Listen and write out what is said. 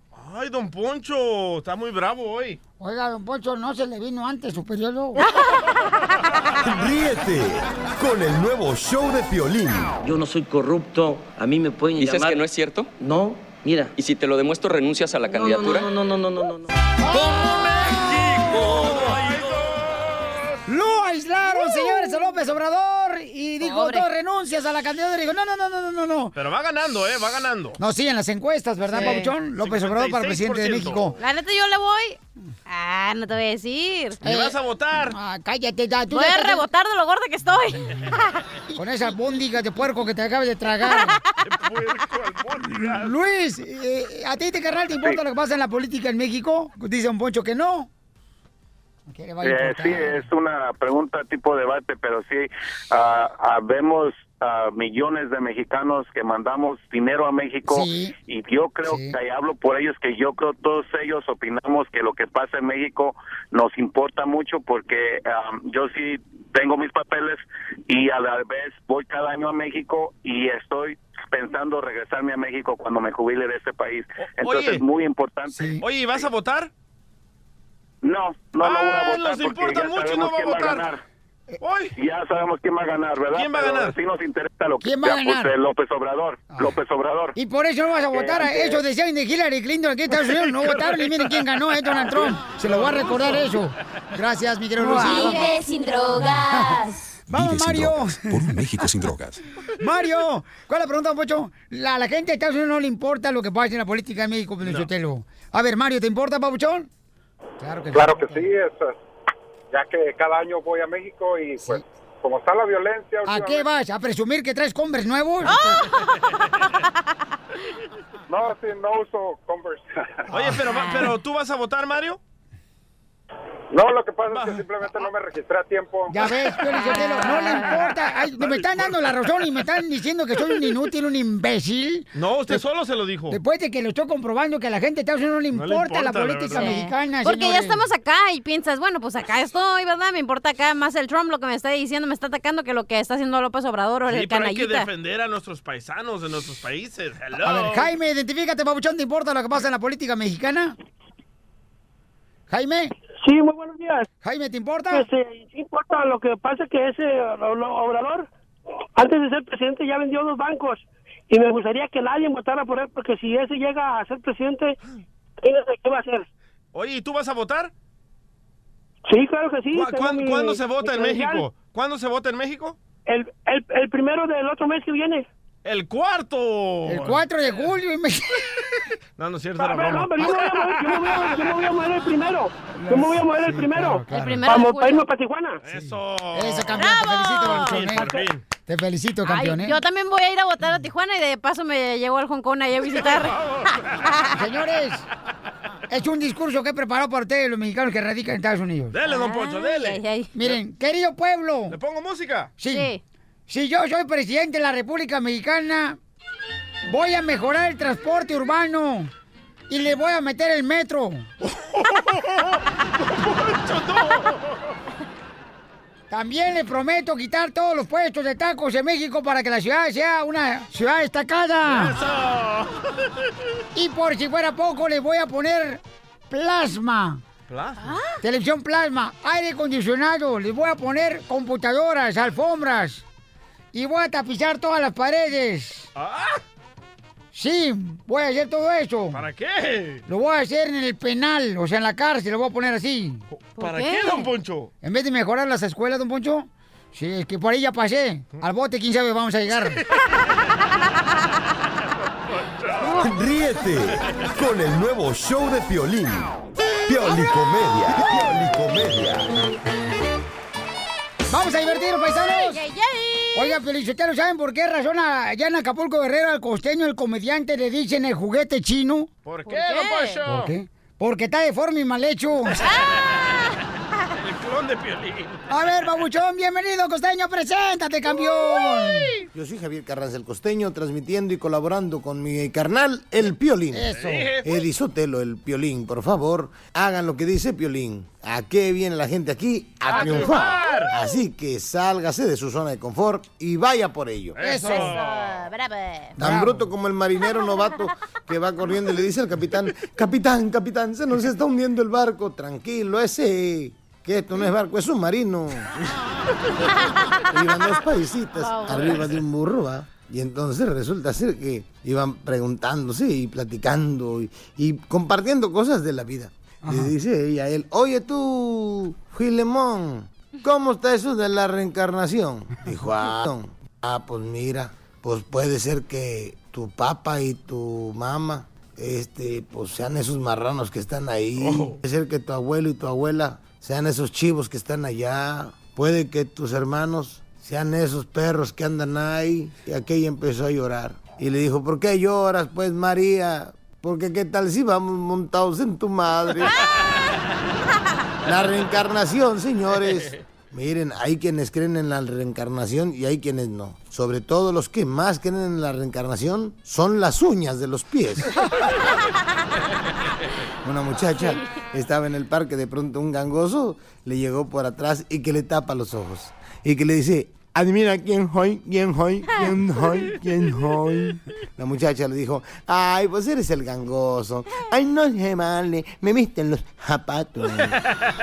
Ay, don Poncho, está muy bravo hoy. Oiga, don Poncho, no se le vino antes su periodo. Ríete con el nuevo show de Piolín. Yo no soy corrupto, a mí me pueden ¿Dices llamar. que no es cierto? No, mira. ¿Y si te lo demuestro, renuncias a la candidatura? No, no, no, no, no, no. no. Lo aislaron, ¡Woo! señores, a López Obrador. Y dijo, Pobre. no renuncias a la candidatura. Y dijo, no, no, no, no, no, no. Pero va ganando, ¿eh? Va ganando. No, sí, en las encuestas, ¿verdad, Sí. Pabuchón? López Obrador para presidente de 56%. México. La neta, yo le voy. Ah, no te voy a decir. ¿Me vas a votar? Ah, cállate, ya. Tú voy a déjate- rebotar de lo gorda que estoy. Con esas bóndigas de puerco que te acabas de tragar. Luis, eh, ¿a ti te carnal te importa lo que pasa en la política en México? Dice un poncho que no. Que le vaya a Eh, importar. sí, es una pregunta tipo debate, pero sí, ah, ah, vemos a millones de mexicanos que mandamos dinero a México y yo creo que ahí hablo por ellos que yo creo todos ellos opinamos que lo que pasa en México nos importa mucho porque ah, yo sí tengo mis papeles y a la vez voy cada año a México y estoy pensando regresarme a México cuando me jubile de este país. Entonces oye. es muy importante. Oye, ¿y vas a votar? No, no lo voy a Ah, los votar porque importa ya mucho y no sabemos va a quién votar. ganar. Hoy. Ya sabemos quién va a ganar, ¿verdad? ¿Quién va a Pero ganar? Sí nos interesa lo que ¿Quién va a ya ganar? Ah. puse López Obrador. López Obrador. Y por eso no vas a Que votar. antes- Eso decían de Hillary Clinton aquí en Estados Unidos. No votaron y miren quién ganó, eh, Donald Trump. Se lo voy a recordar eso. Gracias, mi querido Luis. Vive sin drogas. Vamos, Vive sin Mario. drogas, por un México sin drogas. Mario, ¿cuál es la pregunta, Pocho? La, la gente de Estados Unidos no le importa lo que pasa en la política en México, Pio Sotelo. A ver, Mario, ¿te importa, Pabuchón? Claro que Claro que sí, es, eh, ya que cada año voy a México y pues como está la violencia... ¿A qué vas? ¿A presumir que traes Converse nuevos? No, sí, no uso Converse. Oye, pero, Ah. va- pero tú vas a votar, Mario. Ah. No, lo que pasa es que simplemente no me registré a tiempo. Ya ves, Pio Lizotelo, no le importa. Ay, me están dando la razón y me están diciendo que soy un inútil, un imbécil. No, usted solo se lo dijo. Después de que lo estoy comprobando que a la gente de Estados Unidos no le No le importa, la importa, la política verdad. mexicana. Porque ya señores. estamos acá y piensas, bueno, pues acá estoy, ¿verdad? Me importa acá más el Trump lo que me está diciendo, me está atacando que lo que está haciendo López Obrador o Sí, el pero hay que canallita. defender a nuestros paisanos de nuestros países. Hello. A ver, Jaime, identifícate, Pabuchón, ¿te importa lo que pasa en la política mexicana? Jaime. Sí, muy buenos días. Jaime, ¿te importa? Pues, eh, sí importa, lo que pasa es que ese lo- lo- Obrador, antes de ser presidente, ya vendió dos bancos. Y me gustaría que nadie votara por él, porque si ese llega a ser presidente, imagínate qué va a hacer. Oye, ¿y tú vas a votar? Sí, claro que sí. ¿Cu- tengo cuán- mi- ¿Cuándo se vota mi en credencial. México? ¿Cuándo se vota en México? El, el, el primero del otro mes que viene. ¡El cuarto! El 4 de julio. No, no es cierto, A era ver, broma. no, pero Ah, yo me voy a mover, yo me voy a, yo me voy a mover el primero. Yo me voy a mover Sí, el primero. claro, claro. El primero Vamos, de para irme julio. para Tijuana. Eso. Eso, campeón, te felicito, ¡Bravo! campeón, Por eh. Te felicito, Ay, campeón, eh. yo también voy a ir a votar a Tijuana y de paso me llevo al Hong Kong ahí a visitar. Señores, es un discurso que he preparado para ustedes, los mexicanos que radican en Estados Unidos. Dele, don Poncho, dele. Miren, querido pueblo. ¿Le pongo música? Sí. Si yo soy presidente de la República Mexicana, voy a mejorar el transporte urbano y le voy a meter el metro. También le prometo quitar todos los puestos de tacos en México para que la ciudad sea una ciudad destacada. Ah. Y por si fuera poco, le voy a poner plasma. Televisión plasma, aire acondicionado, les voy a poner computadoras, alfombras y voy a tapizar todas las paredes. Ah. Sí, voy a hacer todo eso. ¿Para qué? Lo voy a hacer en el penal, o sea, en la cárcel, lo voy a poner así. ¿Para qué? qué, don Poncho? En vez de mejorar las escuelas, don Poncho. Sí, es que por ahí ya pasé. Al bote, quién sabe, vamos a llegar. Ríete con el nuevo show de Piolín. Piolicomedia. Piolicomedia. Vamos a divertirnos, paisanos. Oiga, Felicitero, ¿saben por qué razón a- allá en Acapulco Guerrero al costeño, el comediante, le dicen el juguete chino? ¿Por qué, don Poncho? ¿Por qué? Porque está deforme y mal hecho. Ah. ¡Ah! El clon de Piolín. A ver, babuchón, bienvenido, costeño, preséntate, campeón. Yo soy Javier Carranza el Costeño, transmitiendo y colaborando con mi carnal, el Piolín. Eso. Eddie Sotelo, el Piolín, por favor, hagan lo que dice Piolín. ¿A qué viene la gente aquí? A, ¡A triunfar. triunfar! Así que sálgase de su zona de confort y vaya por ello. bravo. Tan bruto como el marinero novato que va corriendo y le dice al capitán, capitán, capitán, se nos está hundiendo el barco, tranquilo, ese, que esto no es barco, es submarino. Iban dos paisitas Vamos. arriba de un burro, ¿va? Y entonces resulta ser que iban preguntándose y platicando y, y compartiendo cosas de la vida. Y dice ella a él, oye tú, Gilemón, ¿cómo está eso de la reencarnación? Dijo, ah, ah, pues mira, pues puede ser que tu papá y tu mamá, este, pues sean esos marranos que están ahí. Puede ser que tu abuelo y tu abuela sean esos chivos que están allá. Puede que tus hermanos sean esos perros que andan ahí. Y aquella empezó a llorar. Y le dijo, ¿por qué lloras, pues, María? Porque qué tal si vamos montados en tu madre. La reencarnación, señores. Miren, hay quienes creen en la reencarnación y hay quienes no. Sobre todo los que más creen en la reencarnación son las uñas de los pies. Una muchacha estaba en el parque, de pronto un gangoso le llegó por atrás y que le tapa los ojos. Y que le dice, admira quién soy, quién soy, quién soy, quién soy. La muchacha le dijo, ay, pues eres el gangoso. Ay, no se vale, me viste en los zapatos.